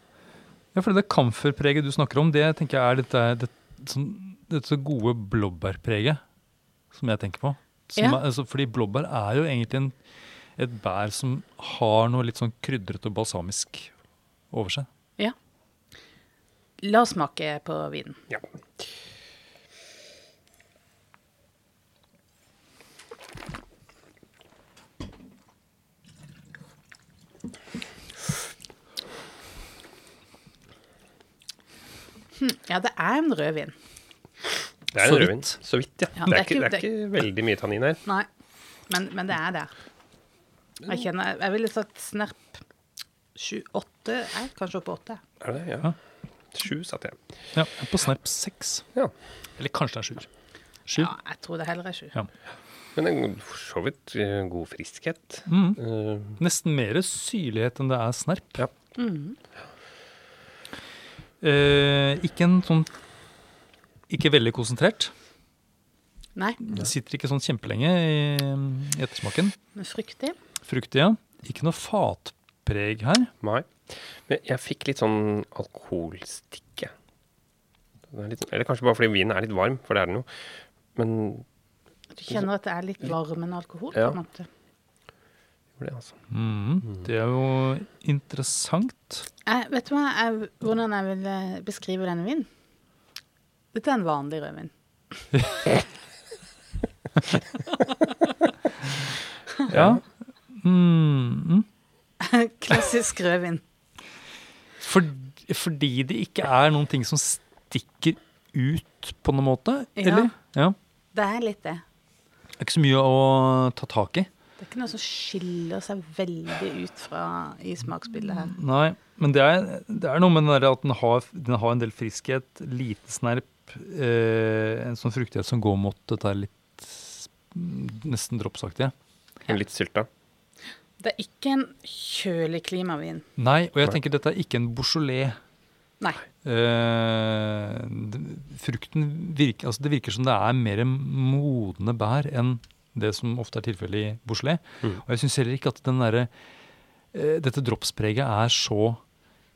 Ja, for det kamferpreget du snakker om, det tenker jeg er dette, det, sånn, dette gode blåbærpreget som jeg tenker på. Som Ja. er, altså, fordi blåbær er jo egentlig en, et bær som har noe litt sånn krydret og balsamisk over seg. Ja. La oss smake på vinen. ja. Ja, det er en rødvin. Det er en rødvin. Så vidt, ja. Ja, det, er ikke, det er ikke veldig mye tannin her. Nei, men, men det er der. Jeg kjenner Jeg ville sagt snerp Sju-åtte er kanskje oppe åtte. Er det det? Ja. Sju satt jeg. Ja, jeg er på snerp seks. Ja. Eller kanskje det er 7. 7? Ja, jeg tror det heller er sju. Ja. Men en for så vidt eh, god friskhet. Mm. Uh, Nesten mer syrlighet enn det er snerp. Ja. Mhm. Eh, ikke en sånn Ikke veldig konsentrert. Nei, Det sitter ikke sånn kjempelenge i, i ettersmaken. men fruktig. Fruktig, ja. Ikke noe fatpreg her. nei. Men jeg fikk litt sånn alkoholstikke. Det er litt, eller kanskje bare fordi vinen er litt varm, for det er den jo. Men Du kjenner at det er litt varm en alkohol? Ja. på en måte. Det, altså. Mm, det er jo interessant. Jeg, vet du hva, jeg, hvordan jeg vil eh, beskrive denne vinen? Dette er en vanlig rødvin. Ja. Mm, mm. Klassisk rødvin. For, fordi det ikke er noen ting som stikker ut på noen måte, Ja. eller? Ja. Det er litt det. Det er ikke så mye å ta tak i. Det er ikke noe som skiller seg veldig ut fra i smaksbildet her. Nei, men det er, det er noe med den der at den har, den har en del friskhet, lite snerp, eh, en sånn fruktighet som går mot dette litt nesten dropsaktige. Ja. litt sylta. Det er ikke en kjølig klimavin. Nei, og jeg tenker dette er ikke en Beaujolais. Nei. Eh, frukten virker, altså det virker som det er mer modne bær enn det som ofte er tilfellet i Bouchelet. Mm. Og jeg syns heller ikke at den derre eh, dette droppspreget er så